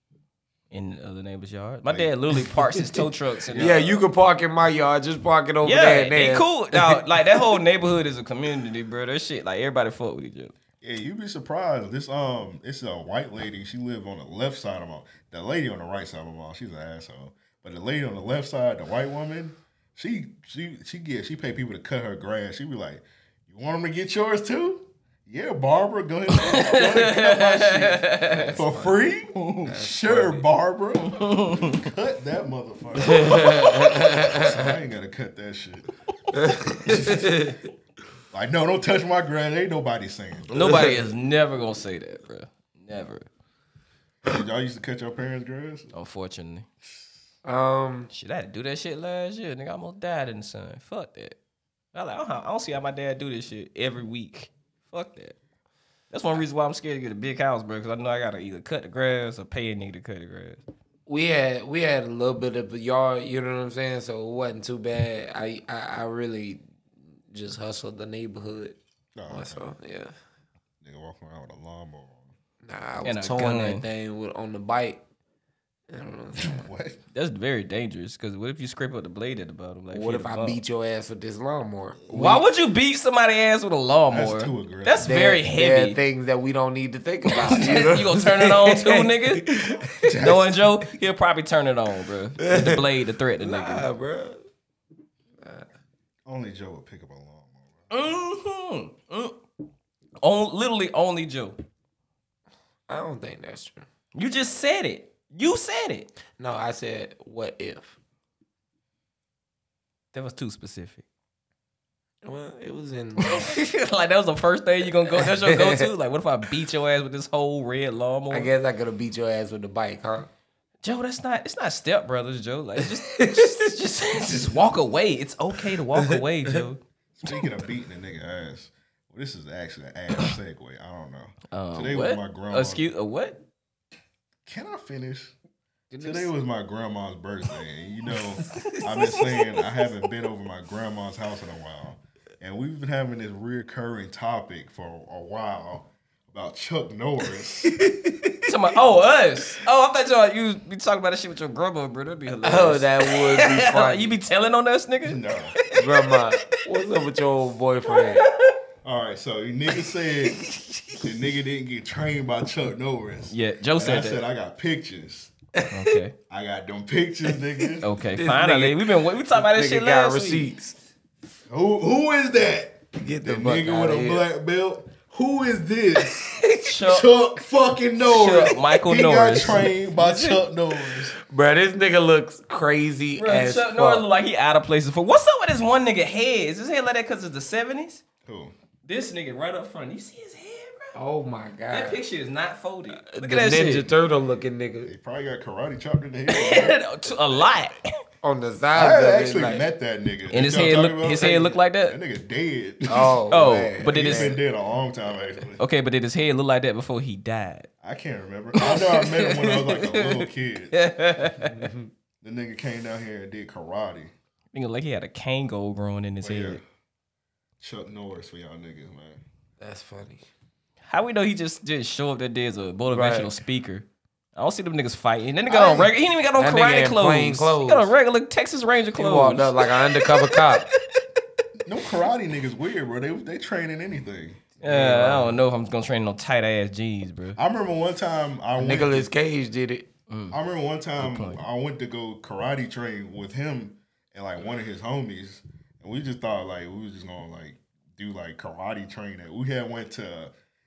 In the other neighbor's yard, my dad literally parks his tow trucks. And Yeah, you could park in my yard. Just park it over there. Yeah, And they there. cool. Now, like that whole neighborhood is a community, bro. That shit, like everybody fuck with each other. Yeah, you'd be surprised. This um, it's a white lady. She live on the left side of my. The lady on the right side of my mom, she's an asshole. But the lady on the left side, the white woman, she she she get she pay people to cut her grass. She be like, "You want them to get yours too? Yeah, Barbara, go ahead, go ahead and cut my shit for free. sure, Barbara, cut that motherfucker. I ain't gotta cut that shit. like, no, don't touch my grass. Ain't nobody saying. Nobody is never gonna say that, bro. Never, Did y'all used to cut your parents' grass? unfortunately. Um, Shit, I had to do that shit last year. Nigga, I almost died in the sun. Fuck that. I like, I don't, I don't see how my dad do this shit every week. Fuck that. That's one reason why I'm scared to get a big house, bro. Because I know I gotta either cut the grass or pay a nigga to cut the grass. we had we had a little bit of a yard. You know what I'm saying? So it wasn't too bad. I I, I really just hustled the neighborhood. No, So yeah, nigga walking around with a lawnmower. nah, I And was a towing that gun. thing with, on the bike. I don't know. what? That's very dangerous. Because what if you scrape up the blade at the bottom? Like What hit if a I bump? beat your ass with this lawnmower? Why would you beat somebody's ass with a lawnmower? That's too aggressive. That's There- very there are heavy. things that we don't need to think about. you gonna turn it on too, nigga? Knowing Joe, he'll probably turn it on, bro. With the blade to threat the nigga. Nah, bro. Only Joe would pick up a lawn. hmm On literally only Joe. I don't think that's true. You just said it. You said it. No, I said, what if? That was too specific. Well, it was in. like that was the first thing you gonna go. That's your go to. Like, what if I beat your ass with this whole red lawnmower? I guess I could have beat your ass with the bike, huh? Joe, that's not. It's not step brothers, Joe. Like, just, just, just, just walk away. It's okay to walk away, Joe. Speaking of beating a nigga ass, well, this is actually an ass segue. I don't know. Uh, Today what? was my grandma. Excuse a what? Can I finish? Didn't Today you- was my grandma's birthday, and you know, I've been saying I haven't been over my grandma's house in a while, and we've been having this recurring topic for a while about Chuck Norris. You talking about- oh, us. Oh, I thought y'all you be talking about that shit with your grandma, bro. That'd be hilarious. Oh, that would be funny. you be telling on us, nigga? No. Grandma, what's up with your old boyfriend? All right, so the nigga said the nigga didn't get trained by Chuck Norris. Yeah, Joe And said I that. said I got pictures. Okay. I got them pictures, nigga. Okay. This finally, nigga- we've been we talking about this Nigga shit got last week. receipts. Who who is that? Get the, The fuck nigga out with of a here. black belt. Who is this? Chuck, Chuck fucking Norris. Chuck Michael he Norris. got trained by Chuck Norris. Bro, this nigga looks crazy Bro, as Chuck fuck. Norris look like he out of places for. What's up with this one nigga head? Is his head like that because it's the seventies? Who? This nigga right up front. You see his head, bro? oh my god. That picture is not folded. Look the at that Ninja shit. Turtle looking nigga He probably got karate chopped in the head. a lot. on the I sides had of actually it. Like, met that nigga. And his Y'all head talking look about his that head nigga? look like That that? nigga dead. oh, Oh, man. but did He's been his dead a long time actually. Okay, but did his head look like that before he died? I can't remember. I know I met him when I was like a little kid. the nigga came down here and did karate. Nigga, like he had a kango growing in his But yeah, head. Chuck Norris for y'all niggas, man. that's funny. How we know he just didn't show up that day as a motivational Right. speaker? I don't see them niggas fighting. That nigga got on regular. He ain't even got on That nigga karate in plain clothes. He got clothes. on regular Texas Ranger He clothes. walked up like an undercover cop. Oh No karate niggas weird, bro. They they training anything. Yeah, I don't know if I'm gonna train no tight ass jeans, bro. I remember one time I went. Nicolas Cage did it. I remember one time I went to go karate train with him and like one of his homies, and we just thought like we was just gonna like do like karate training. We had went to